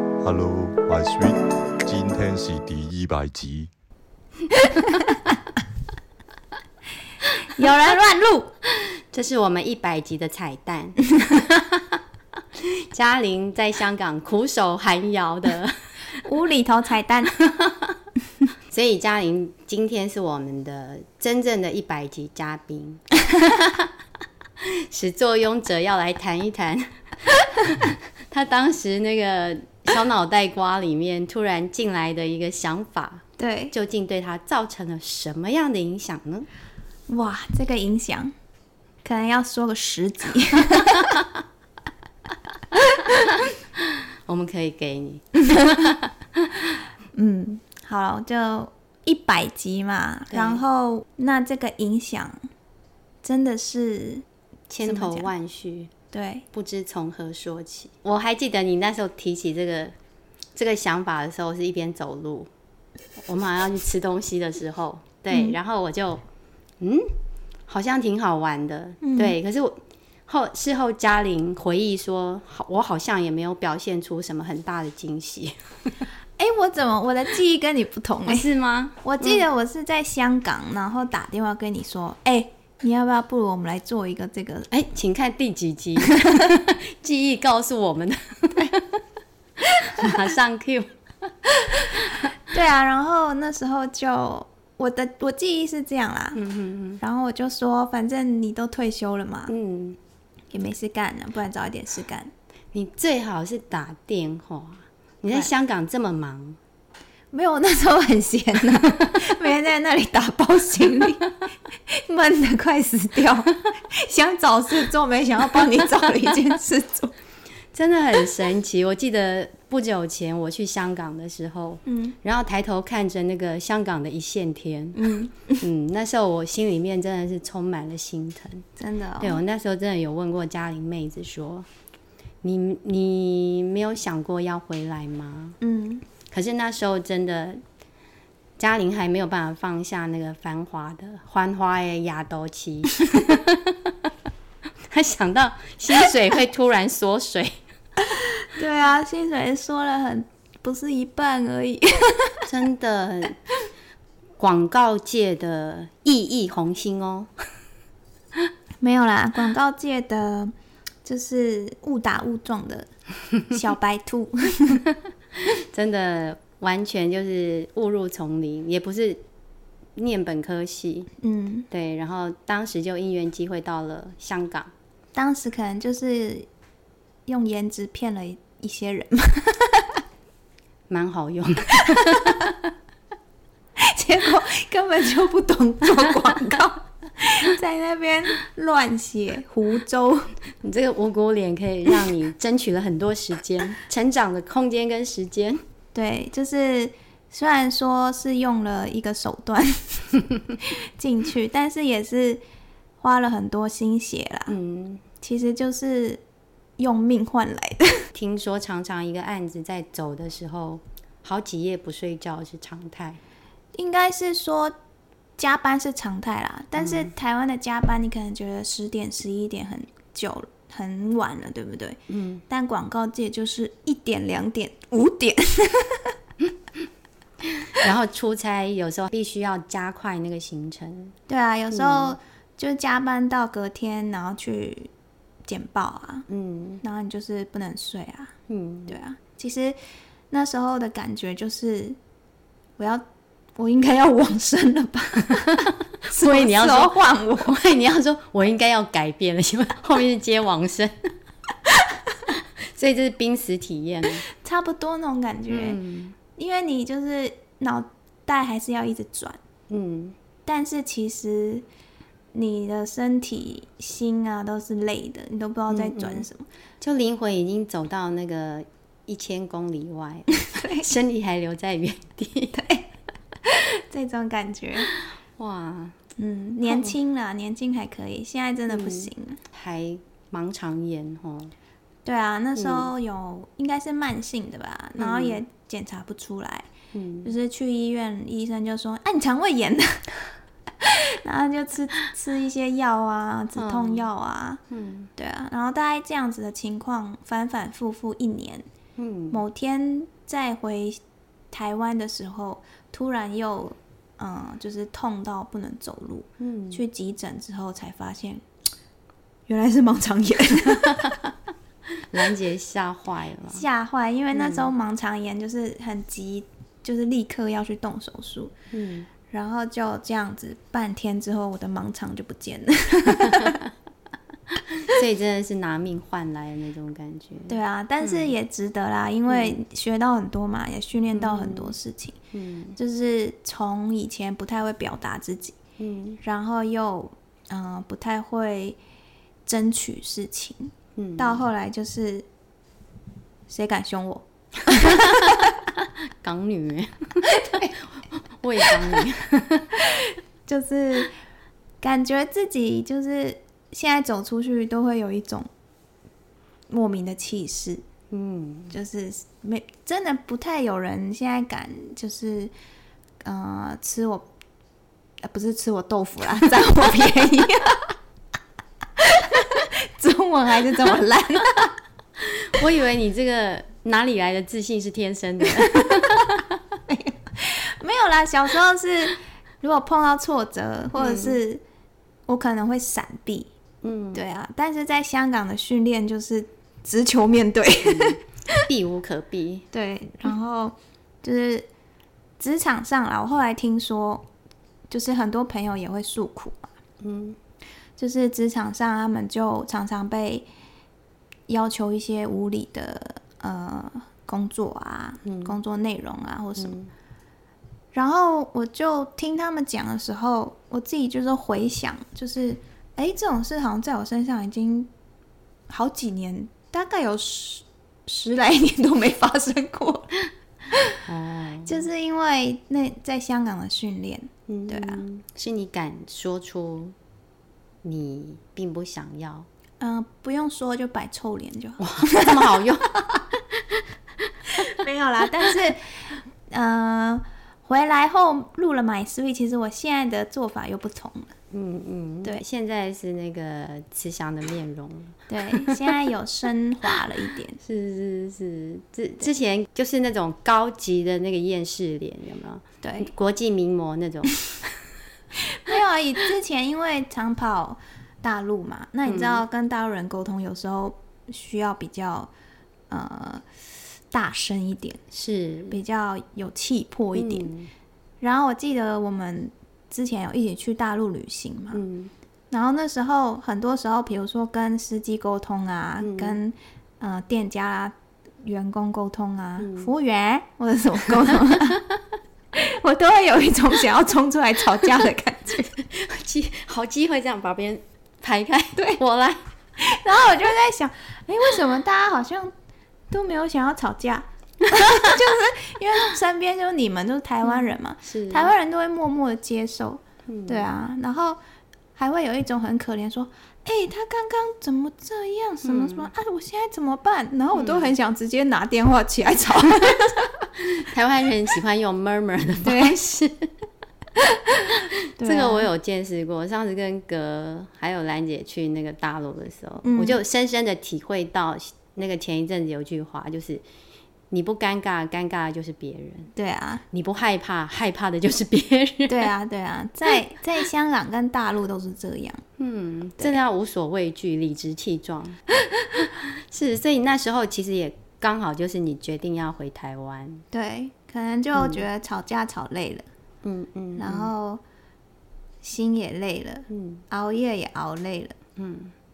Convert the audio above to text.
Hello，my sweet，今天是第一百集，有人乱录，这是我们一百集的彩蛋。 嘉玲在香港苦守寒窑的， 无厘头彩蛋。所以嘉玲今天是我们的真正的一百集嘉宾， 始作俑者要来谈一谈 他当时那个小脑袋瓜里面突然进来的一个想法， 对，究竟对他造成了什么样的影响呢？哇，这个影响可能要说个十集。我们可以给你，嗯，好了，就一百集嘛。对然后那这个影响真的是千怎头么讲万绪。对，不知从何说起。我还记得你那时候提起这个这个想法的时候，是一边走路，我们好像去吃东西的时候，对，然后我就，嗯，好像挺好玩的，对。可是我后事后嘉玲回忆说，好我好像也没有表现出什么很大的惊喜，哎，我怎么我的记忆跟你不同哎、哦是吗？我记得我是在香港，然后打电话跟你说，哎、你要不要？不如我们来做一个这个，哎，请看第几 集，记忆告诉我们 的，马上 Q。对啊。然后那时候就我的我记忆是这样啦，然后我就说，反正你都退休了嘛，嗯，也没事干了，不然找一点事干。你最好是打电话。你在对香港这么忙，没有，我那时候很闲呐、 每天在那里打包行李， 闷得快死掉。 想找事做，没想到帮你找了一件事做。真的很 神奇。我记得不久前我去香港的时候，嗯然后抬头看着那个香港的一线天，嗯，嗯，那时候我心里面真的是充满了心疼。 真的、对哦，我那时候真的有问过嘉玲妹子说：“你你没有想过要回来吗嗯，？”可是那时候真的，嘉玲还没有办法放下那个繁华的欢花的亚都期。 她想到薪水会突然缩水，对啊，薪水说了很不是一半而已。真的很广告界的熠熠红星哦。 没有啦，广告界的就是误打误撞 的小白兔。真的完全就是误入丛林，也不是念本科系，嗯，对。然后当时就因缘机会到了香港，当时可能就是用颜值骗了一一些人，蛮好用。结果根本就不懂做广告， 在那边乱写湖州。你这个无辜脸可以让你争取了很多时间， 成长的空间跟时间。对，就是虽然说是用了一个手段 进去，但是也是花了很多心血啦。嗯，其实就是用命换来的。听说常常一个案子在走的时候，好几夜不睡觉是常态。应该是说加班是常态啦，但是嗯台湾的加班你可能觉得十点、十一点很久了很晚了，对不对？嗯。但广告界就是一点、两点、五点。 然后出差有时候必须要加快那个行程，对啊，有时候嗯就加班到隔天，然后去简报啊，嗯然后你就是不能睡啊。嗯，对啊，其实那时候的感觉就是，我要我应该要往生了吧？所以你要什么时说 候换我？我以为你要说，我应该要改变了，因为后面是接王生， 所以这是濒死体验。差不多那种感觉，嗯因为你就是脑袋还是要一直转，嗯，但是其实你的身体、心啊都是累的，你都不知道在嗯转什么。就灵魂已经走到那个一千公里 外了，身体还留在原地。这种感觉，哇， 嗯，年轻啦，年轻还可以，现在真的嗯不行了。还盲肠炎哦，对啊，那嗯时候有、应该是慢性的吧，然后也检查不出来，嗯就是去医院，医生就说：“啊，你肠胃炎的。” 然后就吃吃一些药啊，止痛药啊，嗯，对啊，然后大概这样子的情况反反复复一年，嗯，某天再回台湾的时候，突然又嗯、呃就是痛到不能走路，嗯，去急诊之后才发现，原来是盲肠炎，兰姐吓坏了。吓坏，因为那嗯时候盲肠炎就是很急，就是立刻要去动手术，嗯，然后就这样子半天之后，我的盲肠就不见嗯了。所以真的是拿命换来的那种感觉。对啊，但是嗯也值得啦，因为学到很多嘛，也训练到很多事情。嗯就是从以前不太会表达自己，嗯然后又嗯、呃不太会争取事情，嗯，到后来就是谁敢凶我，港女， 我也港女。 就是感觉自己就是现在走出去都会有一种莫名的气势，嗯就是没真的不太有人现在敢就是呃吃我、呃不是吃我豆腐啦，占我便宜。 中文还是这么烂，我以为你这个哪里来的自信是天生的，没有啦。小时候是如果碰到挫折，或者是我可能会闪避，嗯，对啊。但是在香港的训练就是直球面对，避无可避。对，然后就是职场上啦，我后来听说，就是很多朋友也会诉苦嘛，嗯就是职场上他们就常常被要求一些无理的呃工作啊、工作内容啊或什么。然后我就听他们讲的时候，我自己就是回想，就是哎，诶这种事好像在我身上已经好几年，大概有十十来年都没发生过了，哦，就是因为那在香港的训练，嗯对啊，是你敢说出你并不想要， 嗯、不用说就摆臭脸就好。这么好用。没有啦，但是，呃，回来后录了 My Sweet，其实我现在的做法又不同了。嗯嗯，对现在是那个慈祥的面容。对，现在有升华了一点。是是是，之之前就是那种高级的那个厌世脸，有没有？对，国际名模那 种。没有啊，以之前因为常跑大陆嘛，那你知道嗯跟大陆人沟通有时候需要比较呃大声一点，是比较有气魄一点。嗯然后我记得我们之前有一起去大陆旅行嘛，嗯然后那时候很多时候，比如说跟司机沟通啊，跟呃店家啊、员工沟通啊，服务员或者什么沟通、 啊，我都会有一种想要冲出来吵架的感觉。机 好机会这样把别人排开， 对我来， 然后我就在想，哎，为什么大家好像都没有想要吵架？ 就是因为身边就是你们都是台湾人嘛，是嗯台湾人都会默默的接受，对啊，然后还会有一种很可怜说，哎、他刚刚怎么这样，什么什嗯么、啊，我现在怎么办？然后我都很想直接拿电话起来吵，台湾人喜欢用 murmur 的方 式，对啊 这个我有见识过。上次跟格还有兰姐去那个大陆的时候，嗯我就深深的体会到那个前一阵子有句话，就是你不尴尬，尴尬的就是别人；对 啊，你不害怕，害怕的就是别人。对啊，对啊，在在香港跟大陆都是这样，嗯，真的要无所畏惧，理直气壮。 是，所以那时候其实也刚好就是你决定要回台湾。对，可能就觉得吵架吵累了，嗯嗯然后心也累了，嗯，熬夜也熬累了，嗯，